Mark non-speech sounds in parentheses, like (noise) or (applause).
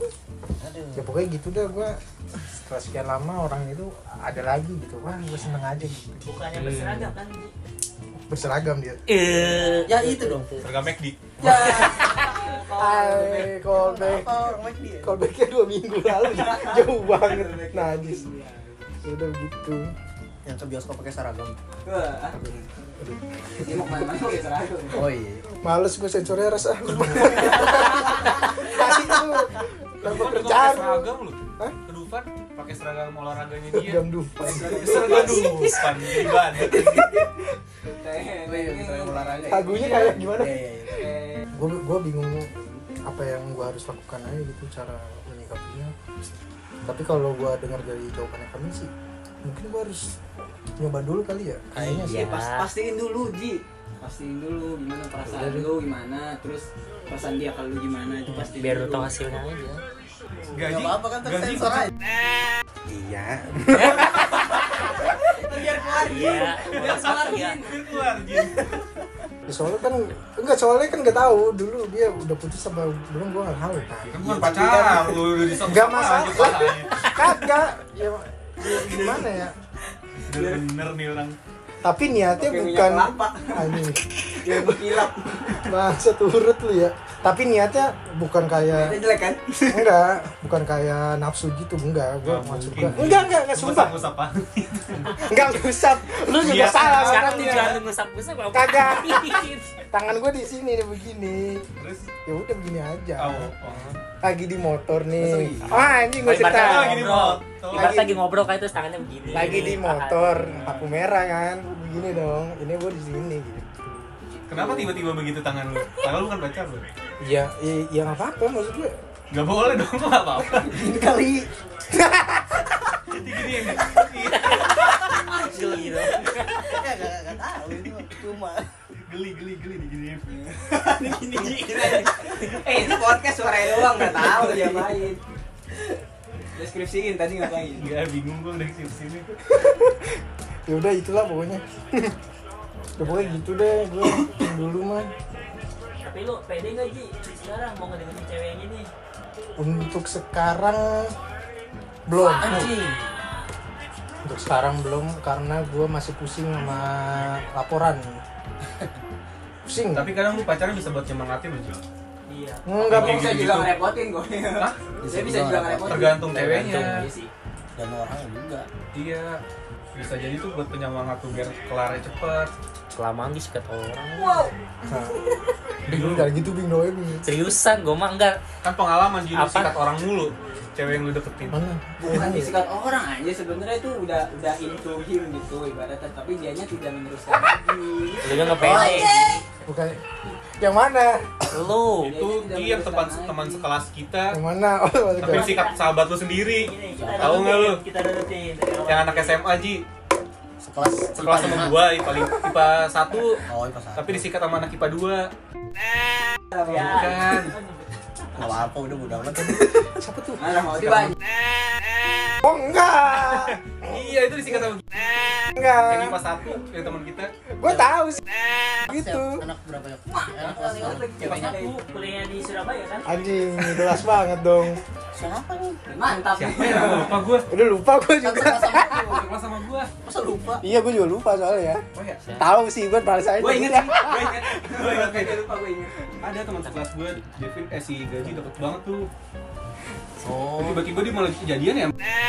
ya pokoknya gitu dah gua setelah sekian lama orang itu ada lagi gitu wah gua seneng aja gitu Bukannya berseragam kan? Ji? berseragam dia Eh. ya itu dong. Seragam McD Ya. Hai, callback callbacknya dua minggu lalu jauh banget najis udah gitu yang ke bioskop pakai seragam Wah. Ini mau kemana-mana pakai seragam. oh iya males gue sensornya Ah, rasa (laughs) kasih tuh lama Kedufan juga kerjaan pakai seragam lu Hah? Kedufan pakai seragam olahraganya dia jam dupa Seragam Dufan Jadi banget Oh iya, seragam olahraga ya. lagunya kayak gimana Iya, iya, iya. gue gue bingung apa yang gue harus lakukan aja gitu cara menyikapinya tapi kalau gue dengar dari jawabannya kami sih mungkin gue harus nyoba dulu kali ya kayaknya sih Iya. Pas, pastiin dulu Ji pastiin dulu gimana perasaan lu gimana terus perasaan dia kalau lu gimana itu pasti Biar lu tahu hasilnya aja. Gaji Gak apa-apa kan gaji tersensor aja (laughs) iya Iya. Iya. keluar Ji Ya, soalnya kan enggak soalnya kan nggak tahu dulu dia udah putus sama belum gue nggak tahu kan Kan bukan pacaran, lu udah disok Nggak masalah. kagak ya ya gimana ya Bener nih orang tapi niatnya Pakai minyak bukan kelapa. anjing ya berkilap masa turut lu ya tapi niatnya bukan kayak itu jelek kan enggak bukan kayak nafsu gitu enggak gue Nggak maksud mungkin. gua- enggak enggak enggak sumpah Gua sapa enggak ngusap lu juga Iya. salah Sekarang sekarang tujuan lu ngusap-ngusap apa? Kagak. tangan gue di sini nih begini Terus ya udah begini aja Oh, lagi di motor Masa nih iya? ah anjing gue Lagi cerita bareng Lagi di motor. (laughs) Ibarat lagi ngobrol kayak terus tangannya begini. lagi di motor lampu merah kan begini dong ini gue di sini gitu Kenapa tiba-tiba begitu tangan lu? Tangan lu kan pacar lu ya ya, ya nggak apa-apa maksud gue Gak boleh dong, lu gak apa-apa ini kali Jadi gini yang geli (laughs) dong ya gak, gak tahu itu cuma Geli, geli, geli diginiin eh ini podcast suara doang nggak tahu dia main deskripsiin tadi ngapain Gak Iya, bingung gua dari sini ya udah itulah pokoknya ya pokoknya gitu deh gue dulu mah Tapi lu pede gak Ji? Sekarang mau ngedeketin cewek yang ini. untuk sekarang belum anjing untuk sekarang belum karena gue masih pusing sama laporan pusing Tapi kadang lu pacarnya bisa buat nyemangatin lu Jo. Iya. nggak Tapi mau bisa gitu. juga ngerepotin kok bisa bisa juga ngerepotin Tergantung ceweknya Iya sih. dan orang juga Iya bisa jadi tuh buat penyemangat tuh biar kelar cepet Kelamaan disikat orang. wow Nah, bingung kayak gitu bingung doang Seriusan, gue mah enggak. kan pengalaman jadi Apa? sikat orang mulu cewek yang lu deketin mana bukan disikat orang aja sebenarnya itu udah udah into him gitu ibaratnya tapi dianya tidak meneruskan lagi Lu udah Oh, ngepele. iya. bukan yang mana Lu. itu dia yang teman teman sekelas kita yang mana oh, maksud tapi gue. sikap sahabat lu sendiri Ini, kita Tahu nggak lu? nurutin, Kita nurutin. yang anak SMA Ji Sekelas sekelas IPA sama lima. gua IPA lim- IPA satu Oh, IPA satu. tapi disikat sama anak IPA dua Ya. bukan Nggak apa-apa udah bodo amat. siapa tuh malah mau tiba oh enggak iya itu disikat sama yang enggak IPA satu yang teman kita gue tahu sih gitu Siap, Anak berapa ya? Anak kelas berapa? Pas Ceweknya. aku kuliahnya Kan di Surabaya kan. anjing jelas banget dong Siapa nih? mantap siapa ya nama lupa gua udah lupa gue juga sekelas sama gua Masa lupa? iya gue juga lupa soalnya oh ya tahu sih gue balas aja gue inget sih gue inget gue inget gue lupa gue inget ada teman sekelas gua Devin eh si Gaji deket banget tuh Oh. tiba-tiba dia malah jadian ya